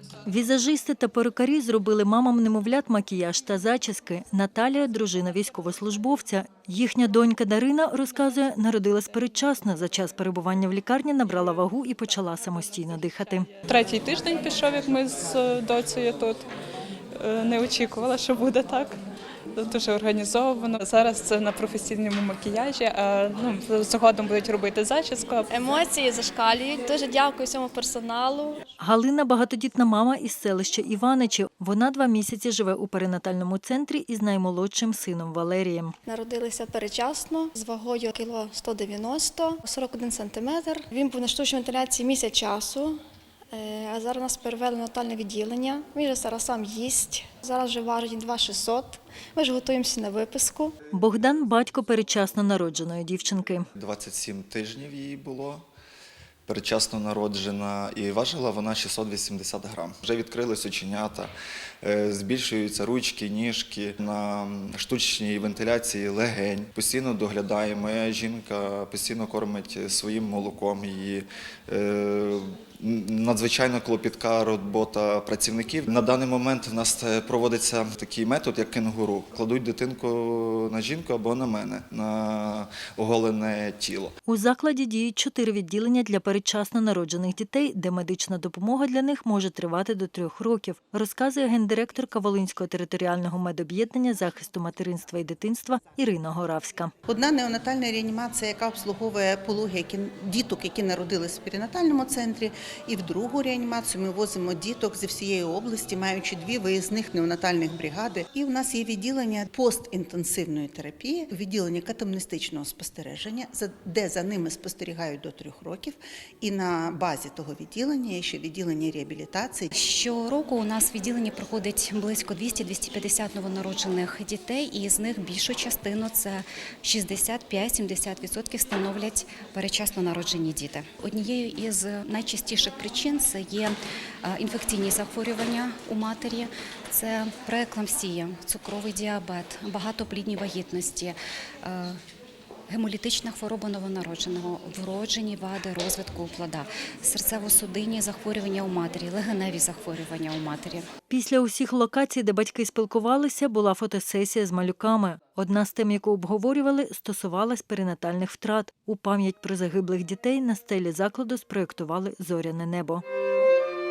Візажисти та перукарі зробили мамам немовлят макіяж та зачіски. Наталія, дружина військовослужбовця. Їхня донька Дарина розказує, народилась передчасно. За час перебування в лікарні набрала вагу і почала самостійно дихати. Третій тиждень пішов, як ми з е, доцею тут. Е, Не очікувала, що буде так. Дуже організовано. Зараз це на професійному макіяжі, а ну, згодом будуть робити зачіску. Емоції зашкалюють. Дуже дякую всьому персоналу. Галина багатодітна мама із селища Іваничі. Вона два місяці живе у перинатальному центрі із наймолодшим сином Валерієм. Народилися передчасно з вагою кіло 190, 41 сантиметр. Він був на штучній вентиляції місяць часу. Е, А зараз нас перевели в натальне відділення. Він вже зараз сам їсть. Зараз вже важить 2600. Ми ж готуємося на виписку. Богдан батько передчасно народженої дівчинки. 27 тижнів їй було. Передчасно народжена і важила вона 680 грам. Вже відкрились оченята, е, збільшуються ручки, ніжки на штучній вентиляції легень. Постійно доглядає. Моя жінка постійно кормить своїм молоком її. Надзвичайно клопітка робота працівників. На даний момент в нас е, проводиться такий метод, як кенгуру. Кладуть дитинку на жінку або на мене на оголене тіло. У закладі діють чотири відділення для передчасно народжених дітей, де медична допомога для них може тривати до трьох років, розказує гендиректорка Волинського територіального медоб'єднання захисту материнства і дитинства Ірина Горавська. Одна неонатальна реанімація, яка обслуговує пологи які, діток, які народились в перинатальному центрі. І в другу реанімацію ми возимо діток зі всієї області, маючи дві виїзних неонатальних бригади. І у нас є відділення постінтенсивної терапії, відділення катамнестичного спостереження, де за ними спостерігають до трьох років. І на базі того відділення є ще відділення реабілітації. Щороку у нас в відділенні проходить близько 200-250 новонароджених дітей, і з них більшу частину це 65-70% становлять перечасно народжені діти. Однією із найчастіших причин це є е, інфекційні захворювання у матері, це преекламсія, цукровий діабет, багатоплідні вагітності. Гемолітична хвороба новонародженого, вроджені вади розвитку у плода, серцево-судинні захворювання у матері, легеневі захворювання у матері. Після усіх локацій, де батьки спілкувалися, була фотосесія з малюками. Одна з тем, яку обговорювали, стосувалась перинатальних втрат. У пам'ять про загиблих дітей на стелі закладу спроєктували зоряне небо.